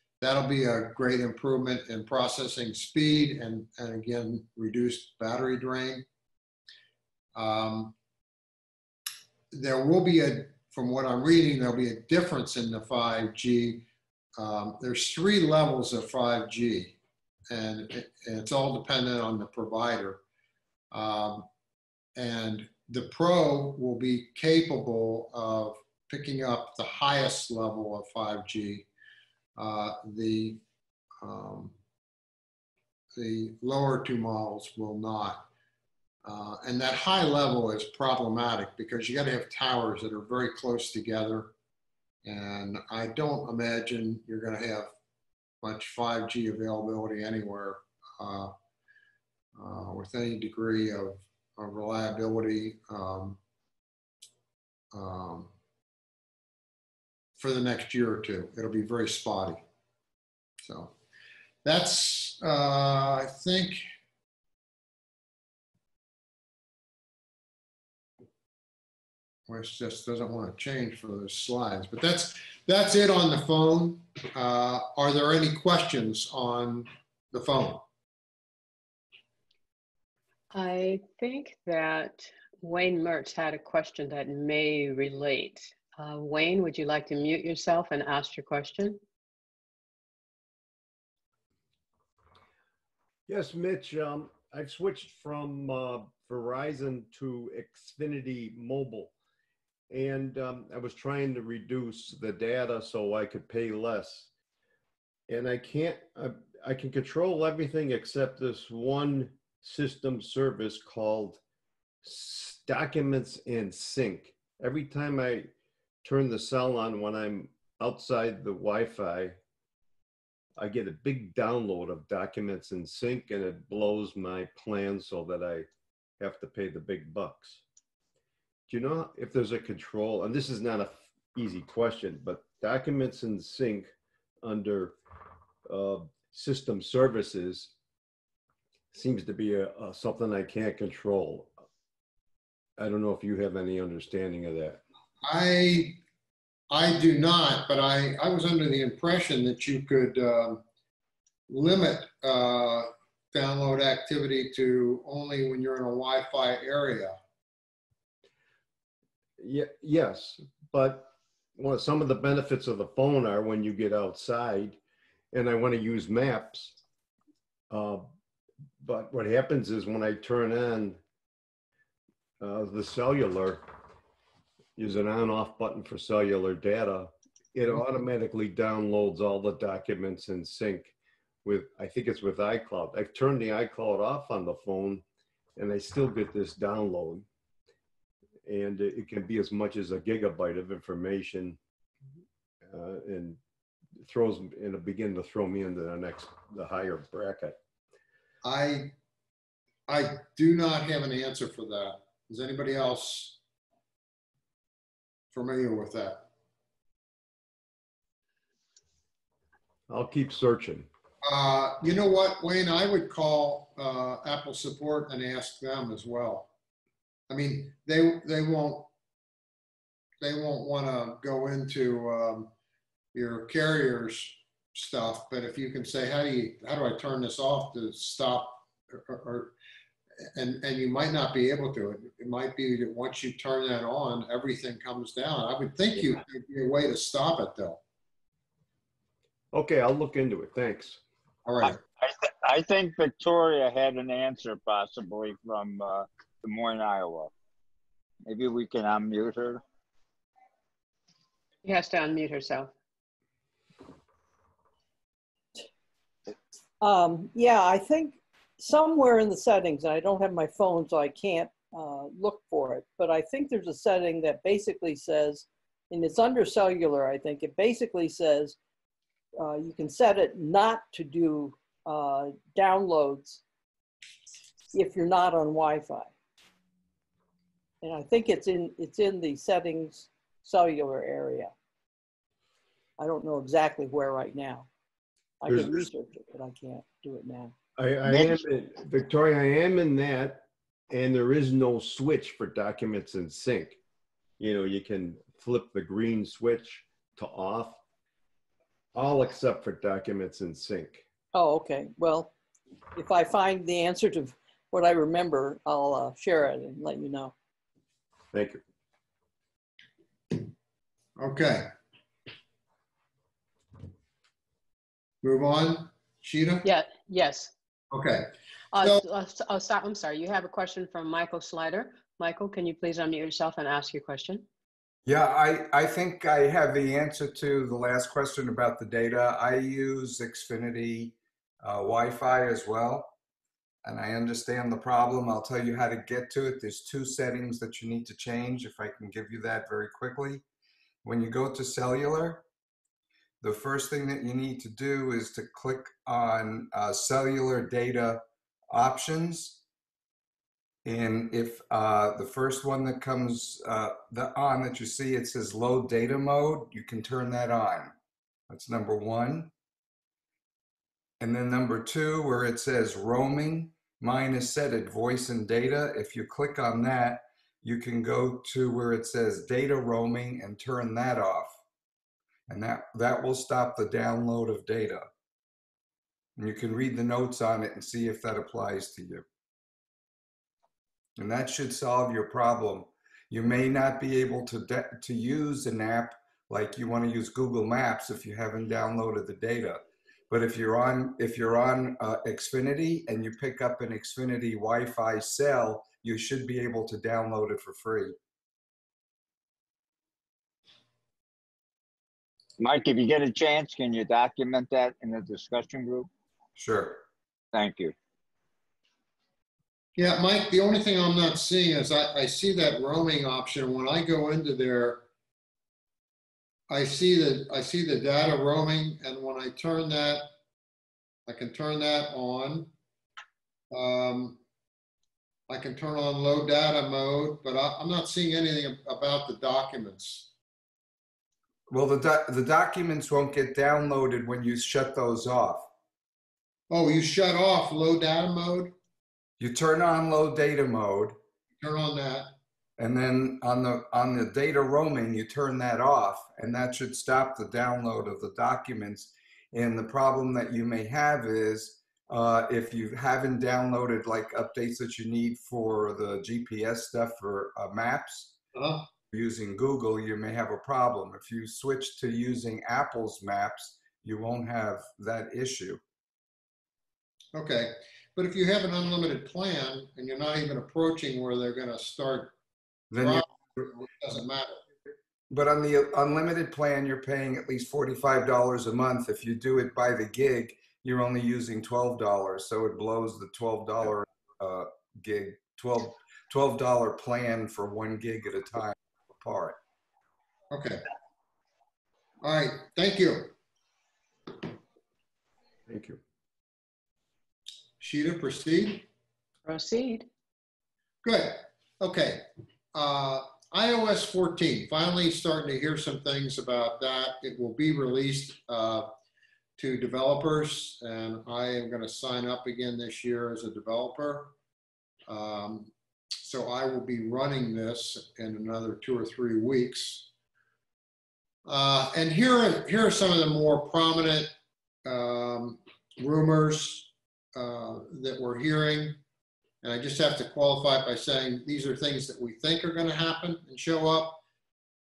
That'll be a great improvement in processing speed and, and again, reduced battery drain. Um, there will be a, from what I'm reading, there'll be a difference in the 5G. Um, there's three levels of 5G, and, it, it's all dependent on the provider. Um, and the Pro will be capable of picking up the highest level of 5G. Uh, the um, the lower two models will not. Uh, and that high level is problematic because you got to have towers that are very close together. And I don't imagine you're going to have much 5G availability anywhere uh, uh, with any degree of, of reliability. Um, um, for the next year or two. It'll be very spotty. So that's, uh, I think. Wes just doesn't want to change for those slides, but that's, that's it on the phone. Uh, Are there any questions on the phone? I think that Wayne Mertz had a question that may relate. Uh, Wayne, would you like to mute yourself and ask your question? Yes, Mitch, um, I've switched from uh, Verizon to Xfinity Mobile. And um, I was trying to reduce the data so I could pay less. And I can't, I, I can control everything except this one system service called Documents and Sync. Every time I turn the cell on when I'm outside the Wi-Fi, I get a big download of documents in sync and it blows my plan so that I have to pay the big bucks. Do you know if there's a control, and this is not a easy question, but documents in sync under uh, system services seems to be a, a, something I can't control. I don't know if you have any understanding of that. I, I do not, but I, I was under the impression that you could um, limit uh, download activity to only when you're in a Wi-Fi area. Yeah, yes, but well, some of the benefits of the phone are when you get outside and I want to use maps. Uh, but what happens is when I turn on uh, the cellular, use an on off button for cellular data, it automatically downloads all the documents in sync with, I think it's with iCloud. I've turned the iCloud off on the phone and I still get this download and it it can be as much as a gigabyte of information uh, and throws and it'll begin to throw me into the next the higher bracket I, I do not have an answer for that. Is anybody else familiar with that? i'll keep searching Uh, you know what, Wayne, I would call, uh, Apple support and ask them as well. I mean, they, they won't, they won't want to go into, um, your carrier's stuff, but if you can say, how do you, how do I turn this off to stop? Or, or, and, and you might not be able to. It, it might be that once you turn that on, everything comes down. I would think you, there'd be a way to stop it though. okay i'll look into it thanks All right. I, th- I think Victoria had an answer possibly from uh, Des Moines, Iowa. Maybe we can unmute her. She has to unmute herself. Um, yeah, I think somewhere in the settings, and I don't have my phone, so I can't uh, look for it, but I think there's a setting that basically says, and it's under cellular, I think, it basically says uh, you can set it not to do uh, downloads if you're not on Wi-Fi. And I think it's in, it's in the settings cellular area. I don't know exactly where right now. I There's- can research it, but I can't do it now. I, I am in, victoria i am in that and there is no switch for documents in sync you know you can flip the green switch to off all except for documents in sync Oh, okay. Well, if I find the answer to what I remember, I'll uh, share it and let you know. thank you Okay. Move on. Sheeta? Yeah, yes. Okay. Uh, So- uh, s- oh, so- I'm sorry, you have a question from Michael Slider. Michael, can you please unmute yourself and ask your question? Yeah, I, I think I have the answer to the last question about the data. I use Xfinity uh, Wi-Fi as well, and I understand the problem. I'll tell you how to get to it. There's two settings that you need to change, if I can give you that very quickly. When you go to cellular, the first thing that you need to do is to click on uh, cellular data options. And if uh, the first one that comes uh, the on that you see, it says low data mode, you can turn that on. That's number one. And then number two, where it says roaming, mine is set at voice and data. If you click on that, you can go to where it says data roaming and turn that off. And that, that will stop the download of data. And you can read the notes on it and see if that applies to you. And that should solve your problem. You may not be able to, to use an app like you want to use Google Maps if you haven't downloaded the data. But if you're on if you're on uh, Xfinity and you pick up an Xfinity Wi-Fi cell, you should be able to download it for free. Mike, if you get a chance, can you document that in the discussion group? Sure. Thank you. Yeah, Mike, the only thing I'm not seeing is I, I see that roaming option. When I go into there, I see the, I see the data roaming and when I turn that, I can turn that on. Um, I can turn on low data mode, but I, I'm not seeing anything about the documents. Well, the, doc- the documents won't get downloaded when you shut those off. Oh, you shut off low data mode? You turn on low data mode, Turn on that. and then on the on the data roaming, you turn that off, and that should stop the download of the documents. And the problem that you may have is uh, if you haven't downloaded like updates that you need for the GPS stuff for uh, maps Uh, using Google, you may have a problem. If you switch to using Apple's maps, you won't have that issue. okay. But if you have an unlimited plan and you're not even approaching where they're gonna start, Then you it doesn't matter. But on the unlimited plan, you're paying at least forty-five dollars a month. If you do it by the gig, you're only using twelve dollars, so it blows the twelve dollar uh, gig, 12 dollar plan for one gig at a time apart. Okay. All right, thank you. Thank you. Sheeta, proceed. Proceed. Good. Okay. Uh, iOS 14, finally starting to hear some things about that. It will be released uh, to developers, and I am going to sign up again this year as a developer. Um, so I will be running this in another two or three weeks. Uh, and here are, here are some of the more prominent um, rumors uh, that we're hearing. And I just have to qualify by saying these are things that we think are going to happen and show up,